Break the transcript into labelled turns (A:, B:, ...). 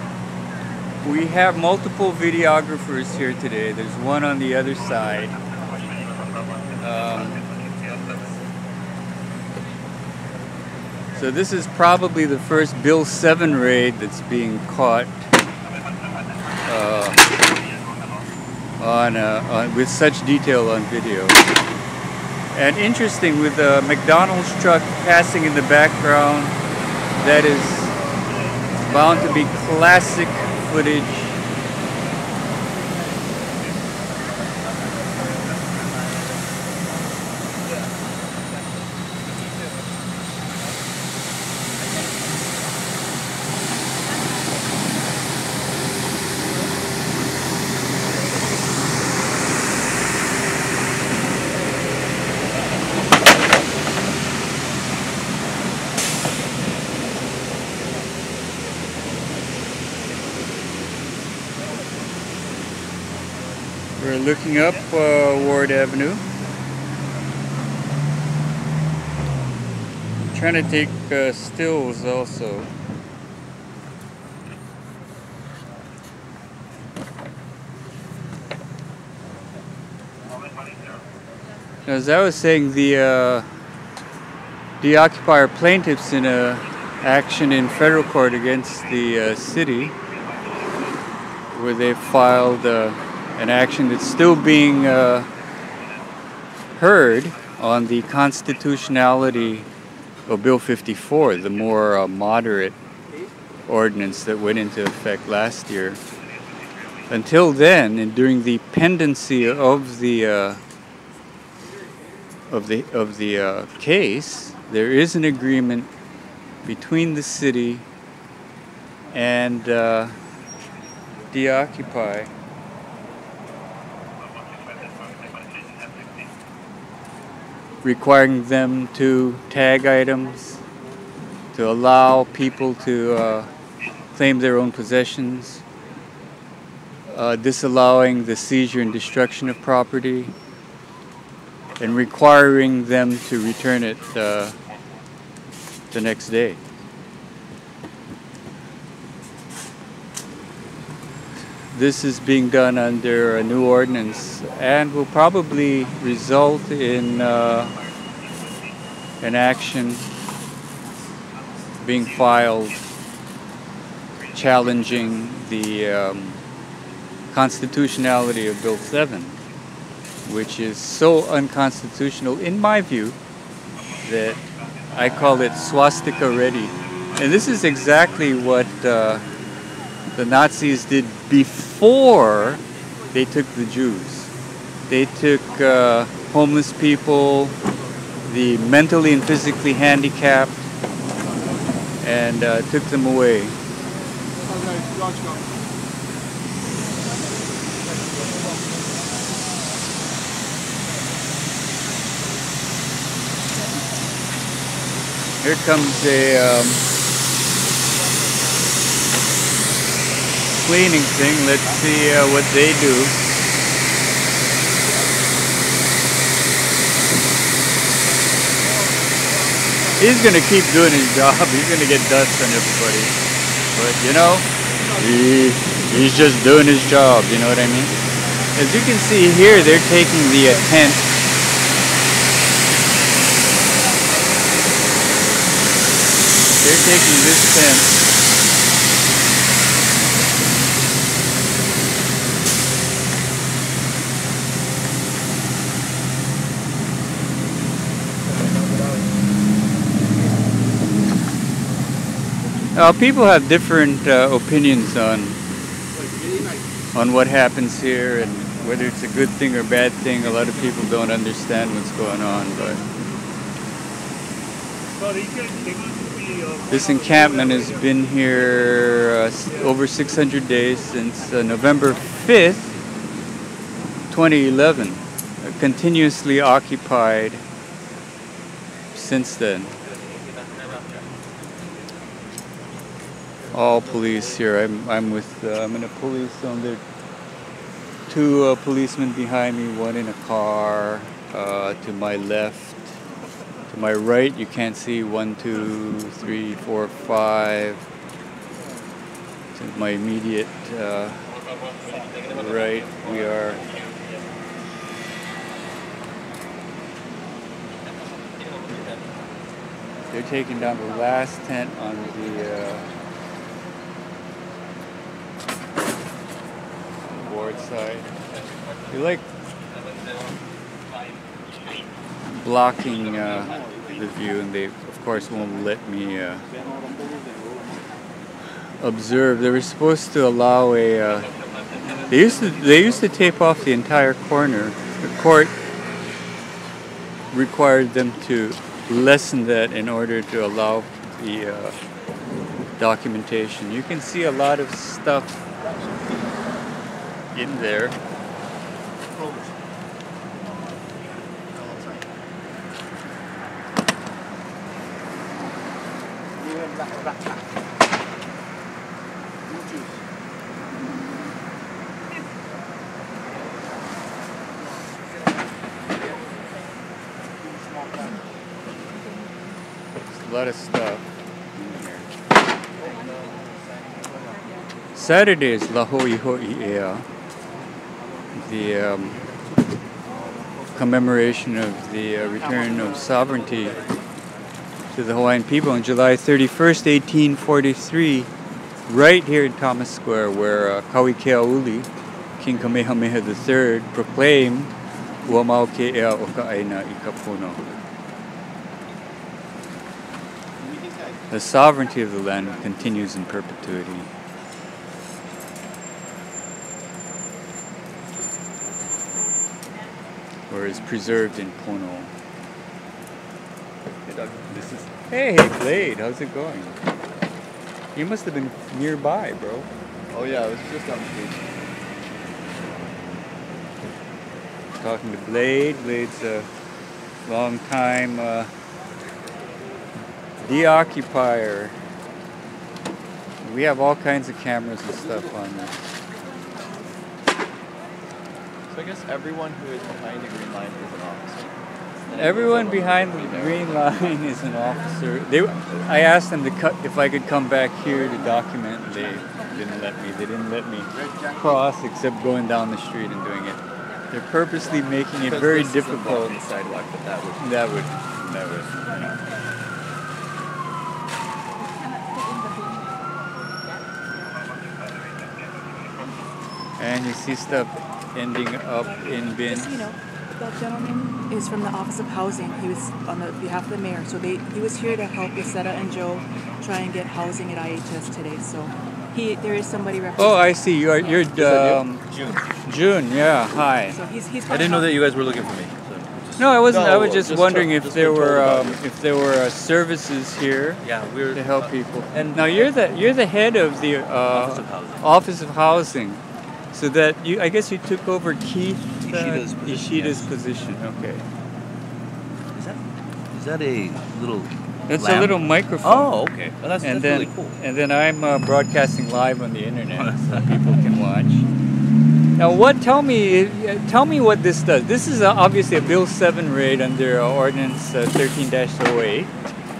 A: We have multiple videographers here today. There's one on the other side. Um, so this is probably the first Bill 7 raid that's being caught uh, on, uh, on with such detail on video. And interesting with the McDonald's truck passing in the background, that is bound to be classic footage. We're looking up uh, Ward Avenue. Trying to take uh, stills also. As I was saying, the uh, the occupier plaintiffs in a action in federal court against the uh, city, where they filed uh, an action that's still being uh, heard on the constitutionality of Bill 54, the more uh, moderate ordinance that went into effect last year. Until then, and during the pendency of the uh, of the of the uh, case, there is an agreement between the city and uh, Deoccupy requiring them to tag items, to allow people to uh, claim their own possessions, uh, disallowing the seizure and destruction of property, and requiring them to return it uh, the next day. This is being done under a new ordinance and will probably result in uh, an action being filed challenging the um, constitutionality of Bill 7, which is so unconstitutional in my view that I call it swastika ready. And this is exactly what uh, the Nazis did before they took the Jews. They took uh, homeless people, the mentally and physically handicapped, and uh, took them away. Here comes a um, cleaning thing. Let's see uh, what they do. He's gonna keep doing his job. He's gonna get dust on everybody. But you know, he, he's just doing his job. You know what I mean? As you can see here, they're taking the uh, tent They're taking this tent. Now, people have different uh, opinions on on what happens here and whether it's a good thing or bad thing. A lot of people don't understand what's going on, but this encampment has been here uh, over 600 days since uh, November 5th, 2011. Uh, continuously occupied since then. All police here. I'm, I'm with, uh, I'm in a police zone. There two uh, policemen behind me, one in a car uh, to my left. To my right, you can't see one, two, three, four, five. To my immediate uh, right, we are. They're taking down the last tent on the uh, board side. You like blocking uh, the view, and they, of course, won't let me uh, observe. They were supposed to allow a. Uh, they used to they used to tape off the entire corner. The court required them to lessen that in order to allow the uh, documentation. You can see a lot of stuff in there. Of stuff. Saturday is La Hoi Ho'i'ea, the um, commemoration of the uh, return of sovereignty to the Hawaiian people on July 31st, 1843, right here in Thomas Square, where uh, Kauikeaouli, King Kamehameha III, proclaimed Ua mau ke ea o ka aina i ka pono. The sovereignty of the land continues in perpetuity. Or is preserved in Pono. Hey, Doug, this is. Hey, Blade, how's it going? You must have been nearby, bro.
B: Oh yeah, I was just on stage.
A: Talking to Blade. Blade's a long time uh, deoccupier. We have all kinds of cameras and stuff on this.
B: I guess everyone who is behind the green line is an officer.
A: Everyone behind the
B: there.
A: green line is an officer. They, I asked them to cut if I could come back here to document. They didn't let me. They didn't let me cross except going down the street and doing it. They're purposely making it very
B: this is a
A: difficult.
B: sidewalk, but that would
A: That would, that would, you know. And you see stuff ending up in bins.
C: Just you know, that gentleman is from the Office of Housing. He was on the behalf of the mayor. So they he was here to help Lucetta and Joe try and get housing at IHS today. So he there is somebody representing.
A: Oh, I see. You're you're
B: that
A: um,
B: Jun.
A: Jun. Yeah. Hi.
C: So he's he's.
D: I didn't know that you guys were looking for me.
A: No, I wasn't. I was just,
B: just
A: wondering
B: to-
A: if
B: just
A: there
B: been told
A: were
B: about
A: um,
B: it.
A: if there were uh, services here
D: yeah, we're
A: to help
D: uh,
A: people.
D: and-
A: now you're the you're the head of the uh,
D: Office of Housing.
A: Office of Housing. So that you, I guess you took over Keith uh,
D: Ishida's position,
A: Ishida's
D: yes.
A: position. Okay.
D: Is that is that a little?
A: That's a little microphone.
D: Oh, okay. Well, that's,
A: and
D: that's
A: then
D: really cool.
A: and then I'm uh, broadcasting live on the internet so people can watch. Now, what? Tell me, uh, tell me what this does. This is uh, obviously a Bill Seven raid under uh, Ordinance uh, 13-08.